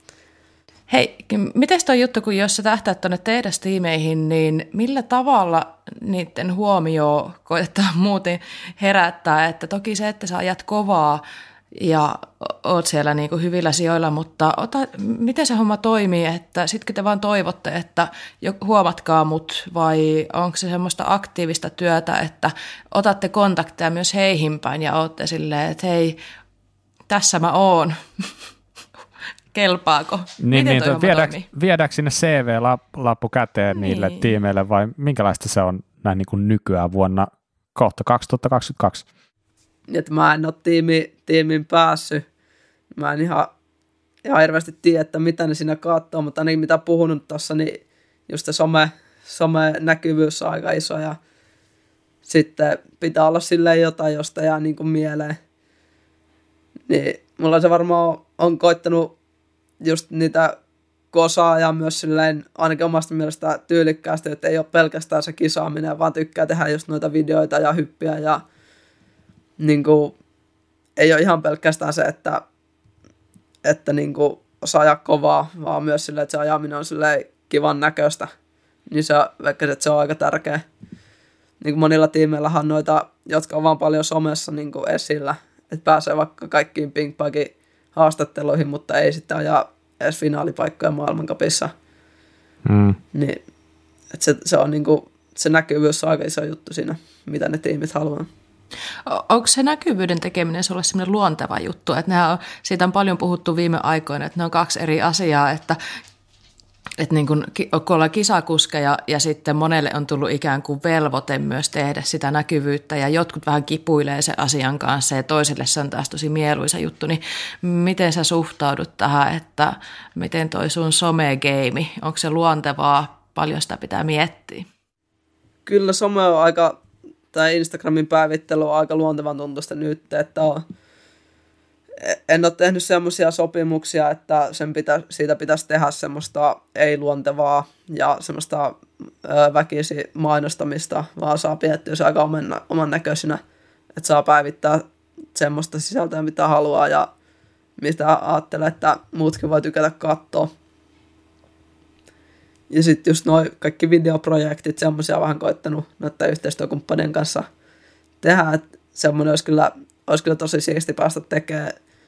Hei, miten tuo juttu, kun jos sä tähtäät tuonne tehdastiimeihin, niin millä tavalla niiden huomio koetetaan muuten herättää? Että toki se, että sä ajat kovaa ja oot siellä niin kuin hyvillä sijoilla, mutta ota, miten se homma toimii, että sitten te vaan toivotte, että huomatkaa mut vai onko se semmoista aktiivista työtä, että otatte kontakteja myös heihin päin ja ootte silleen, että hei, tässä mä oon. Kelpaako? Niin, Miten niin, viedääkö, viedääkö sinne CV-lappu käteen niin. niille tiimeille vai minkälaista se on näin niin kuin nykyään vuonna kohta 2022? Että mä en ole tiimi, tiimin päässyt. Mä en ihan, ihan hirveästi tiedä, että mitä ne siinä katsoo, mutta ainakin mitä puhunut tuossa, niin just se some, some näkyvyys on aika iso ja sitten pitää olla silleen jotain, josta jää niin kuin mieleen. Niin mulla se varmaan on koittanut just niitä kosaa ja myös silleen ainakin omasta mielestä tyylikkäästi, että ei ole pelkästään se kisaaminen, vaan tykkää tehdä just noita videoita ja hyppiä ja niin kuin, ei ole ihan pelkästään se, että, että niin kuin osaa ajaa kovaa, vaan myös silleen, että se ajaminen on silleen kivan näköistä. Niin se, vaikka että se on aika tärkeä. Niin kuin monilla tiimeillä on noita, jotka on vaan paljon somessa niin kuin esillä, että pääsee vaikka kaikkiin pingpongin haastatteluihin, mutta ei sitten ajaa edes finaalipaikkoja maailmankapissa. Mm. Niin, että se, se, on niinku, se näkyvyys on aika iso juttu siinä, mitä ne tiimit haluaa. Onko se näkyvyyden tekeminen sulle sellainen luonteva juttu? Että on, siitä on paljon puhuttu viime aikoina, että ne on kaksi eri asiaa, että että niin kun, kun ollaan kisakuskeja ja sitten monelle on tullut ikään kuin velvoite myös tehdä sitä näkyvyyttä ja jotkut vähän kipuilee sen asian kanssa ja toisille se on taas tosi mieluisa juttu, niin miten sä suhtaudut tähän, että miten toi sun somegeimi, onko se luontevaa, paljon sitä pitää miettiä? Kyllä some on aika, tai Instagramin päivittely on aika luontevan tuntusta nyt, että on en ole tehnyt semmoisia sopimuksia, että sen pitä, siitä pitäisi tehdä semmoista ei-luontevaa ja semmoista väkisi mainostamista, vaan saa piettyä se aika oman, oman näköisenä, että saa päivittää semmoista sisältöä, mitä haluaa ja mitä ajattelee, että muutkin voi tykätä katsoa. Ja sitten just noin kaikki videoprojektit, semmoisia vähän koittanut noiden yhteistyökumppanien kanssa tehdä, että semmoinen olisi kyllä, olisi kyllä tosi siisti päästä tekemään